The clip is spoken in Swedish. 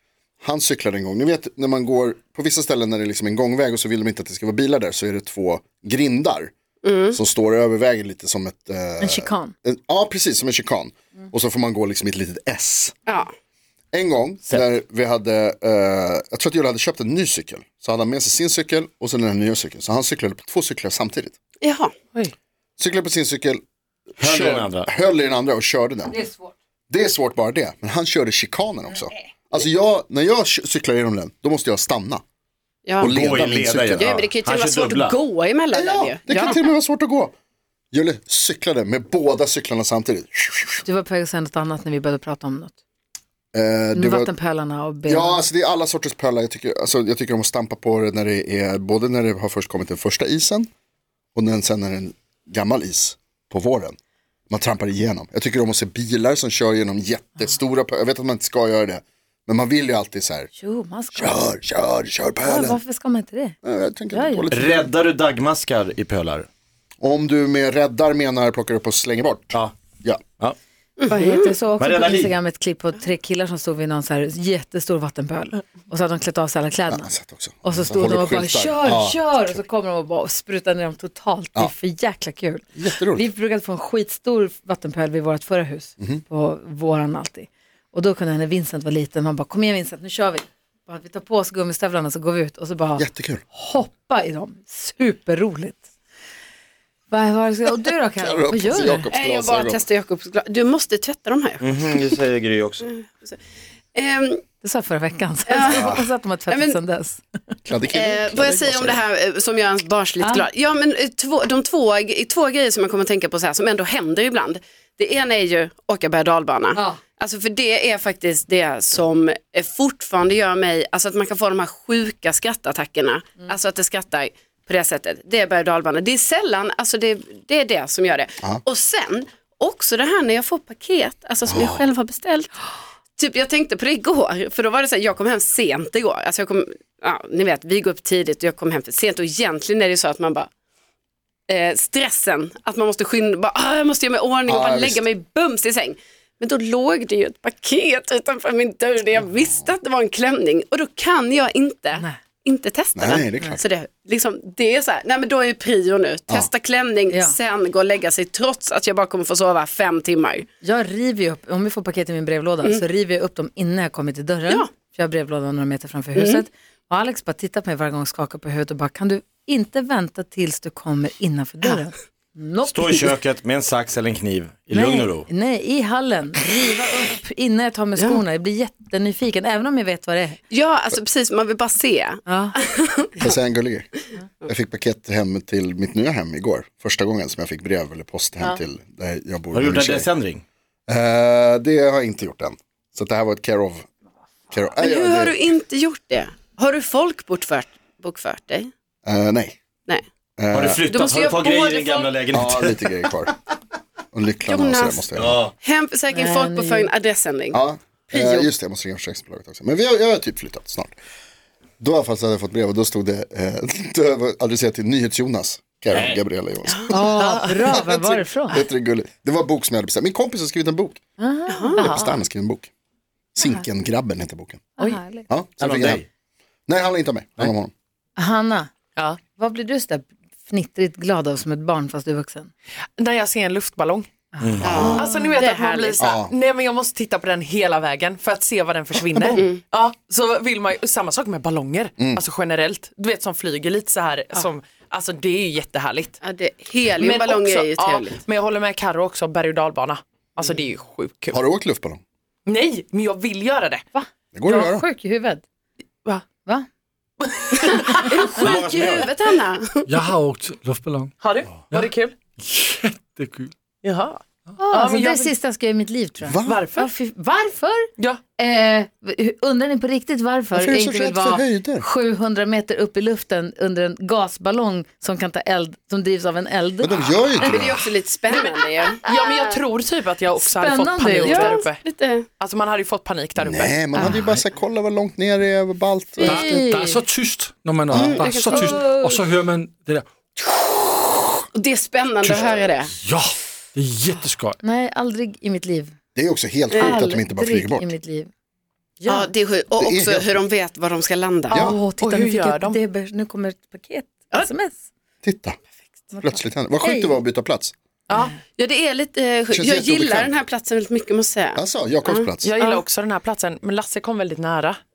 Han cyklade en gång, ni vet när man går, på vissa ställen när det är liksom en gångväg och så vill de inte att det ska vara bilar där så är det två grindar. Som står över vägen lite som ett... eh, en chikan. en- ja, precis, som en chikan. Och så får man gå liksom i ett litet S. Ja. En gång när vi hade, eh, jag tror att Julle hade köpt en ny cykel. Så hade han med sig sin cykel och sen den här nya cykeln. Så han cyklade på två cyklar samtidigt. Jaha. Cyklade på sin cykel, Höll i kör- den andra. höll i den andra och körde den. Det är svårt. Det är svårt bara det, men han körde chikanen också. Alltså jag, när jag cy- cyklar genom den, då måste jag stanna. Ja. Och leda Gå i min leda cykel. igen. ja, men det kan ju till Han och med kör vara svårt dubbla. att gå emellan den ju. Ja, det kan till och med vara svårt att gå. Julle cyklade med båda cyklarna samtidigt. Du var på väg att säga något annat när vi började prata om något. Eh, Nu det var, vattenpölarna och benen. ja, alltså det är alla sorters pölar. Jag tycker, alltså, jag tycker om att stampa på det när det är, både när det har först kommit den första isen och när, sen när det är en gammal is på våren. Man trampar igenom. Jag tycker om att se bilar som kör genom jättestora pölar. Jag vet att man inte ska göra det. Men man vill ju alltid så här, Jo, man ska. kör, kör, kör Ja, pölen. varför ska man inte det? Nej, Jag tänker inte på lite. Räddar du dagmaskar i pölar? Om du med räddar menar plockar upp och slänger bort. Ja. Ja. Vad heter det? Så också Men på redan i- Instagram ett klipp på tre killar som stod vid någon så här jättestor vattenpöl. Och så hade de klätt av sig alla kläderna. jag satt också. Och så De stod de håller och upp bara skyltar. kör, Ja. kör. Och så kommer de och bara sprutar ner dem totalt. Det är för jäkla kul. Jätteroligt. Mhm. Vi brukade få en skitstor vattenpöl vid vårt förra hus på våren alltid. Och då kunde när Vincent var liten, man bara kom igen Vincent, nu kör vi. Bara, vi tar på oss gummistövlarna så går vi ut och så bara Jättekul. hoppa i dem. Superroligt. Vad var det? Och du då Jag Karin, rör vad på gör sig du? Jakobs Nej, jag bara glasögon. testar Jakobs glas. Du måste tvätta de här. Mm, det säger Gry också. Ehm, Det sa jag förra veckan, så jag hoppas att de har tvättat Ja, men- sedan dess. Kladdig kille. Eh, vad jag säger om det här eh, som gör ens barnsligt glad. Ja, men eh, två, de två, eh, två grejer som jag kommer att tänka på så här som ändå händer ibland. Det ena är ju åka berg och dalbana. Ja. Alltså för det är faktiskt det som eh, fortfarande gör mig, alltså att man kan få de här sjuka skrattattackerna. Alltså att det skrattar på det sättet. Det är berg och dalbana. Det är sällan, alltså det, det är det som gör det. Och sen också det här när jag får paket, alltså som jag själv har beställt. Typ jag tänkte på det igår, för då var det så här, jag kom hem sent igår. Alltså jag kom, ja, ni vet, vi går upp tidigt och jag kom hem för sent och egentligen är det så att man bara, eh, stressen, att man måste skynda, bara, ah, jag måste göra mig i ordning och Ja, bara visst. lägga mig bums i säng. Men då låg det ju ett paket utanför min dörr där jag Mm. visste att det var en klänning och då kan jag inte, inte testa Nej, den. det är klart. Så det, liksom, det är så här, nej men då är ju prio nu, testa klänning, Ja. sen gå och lägga sig trots att jag bara kommer få sova fem timmar. Jag river ju upp, om vi får paket i min brevlåda, så river jag upp dem innan jag kommer till dörren. Ja. För jag har brevlådan några meter framför huset. Och Alex bara tittar på mig varje gång och skakar på huvudet och bara, kan du inte vänta tills du kommer innanför dörren? Nope. Stå i köket med en sax eller en kniv i lugn och ro. Nej, nej, i hallen, riva upp innan jag tar med skorna. Jag blir jättenyfiken, även om jag vet vad det är. Ja, alltså precis, man vill bara se. Ja. Får jag säga en gullig grej? Jag fick paket hem till mitt nya hem igår. Första gången som jag fick brev eller post hem till där jag bor. Har med min du gjort en tjej. adressändring? Eh, det har jag inte gjort än. Så det här var ett care of. Care of. Men Nej, hur det- har du inte gjort det? Har du folk bokfört, bokfört dig? Eh, nej, Nej. Har du Du flyttat? måste Har du göra kvar grejer i både din gamla folk- lägenhet? ja, lite grejer kvar. Och lycklarna och sådär Jonas. måste jag ha. Ja. Hemförsäkring, Nej, folkbokföring, adressändring. Ja, eh, Prio. just det, jag måste ringa försäkringsbolaget också. Men vi har, jag har typ flyttat snart. Då i alla fall så hade jag fått brev och då stod det, eh, det var adresserat till NyhetsJonas, Karin Gabriella Johansson. Ja, Typ. bra, var var det ifrån? Jag tycker det är gulligt. Det var en bok som jag hade beställt. Min kompis har skrivit en bok. Jeppe Stein har skrivit en bok. Zinkengrabben heter boken. Vad härligt. Ja, så Eller om fick jag den. dig. Nej, han är inte med. Han har honom. Hanna, Ja. vad blir du så där fnittrigt glad av som ett barn fast du är vuxen? När jag ser en luftballong. Alltså ni vet Det är att man blir härligt. så här, Mm. Ja. nej men jag måste titta på den hela vägen för att se var den försvinner. Mm. Ja, så vill man ju, samma sak med ballonger, Mm. alltså generellt. Du vet som flyger lite så här, som, alltså det är ju jättehärligt. Ja, det, heliumballonger är ju ja, trevligt. men jag håller med Carro också, berg och dalbana. Alltså det är ju sjukt kul. Har du åkt luftballong? Nej, men jag vill göra det. Va? Det går Jag att är göra. sjuk i huvudet. Va? Va? Sjuk i huvudet Hanna. Jeg har åkt luftballon. Har du? Var det kul? Det er kul. Jaha. Ja, alltså, men det är jag det vill- sista jag ska göra i mitt liv tror jag. Va? Varför? Ja, fy- varför? Ja. Eh, v- undrar ni på riktigt varför, Varför är du jag inte så vill rädd för höjder? vara 700 meter upp i luften under en gasballong som kan ta eld, som drivs av en eld? Men de gör ju Men inte det är ju det. också lite spännande ju. ja, men jag tror typ att jag också hade fått Spännande ju. panik där uppe. Lite. Alltså man hade ju fått panik där uppe. Nej, man hade ju bara sagt kolla vad långt ner det är, vad ballt. Der, der er så tyst, når man er oppe. Der er så tyst. Og så hører man det der. Och det är spännande att höra det. Ja, det er jätteskøjt. Nej, aldrig i mitt liv. Det är också helt sjukt att de inte bara flyger Aldrig bort. i mitt liv. Ja, det är sjukt. Och Det är också helt- hur de vet var de ska landa. Ja. Åh, titta, och hur nu, fick gör jag, de? det, är- nu kommer ett paket, sms. Titta, plötsligt händer Vad sjukt det var att byta plats. Ja, Ja, det är lite eh, sjukt. Känns Jag jätteobekvämt. gillar den här platsen väldigt mycket måste jag säga. Alltså, Jakobs plats. jag gillar också den här platsen, men Lasse kom väldigt nära.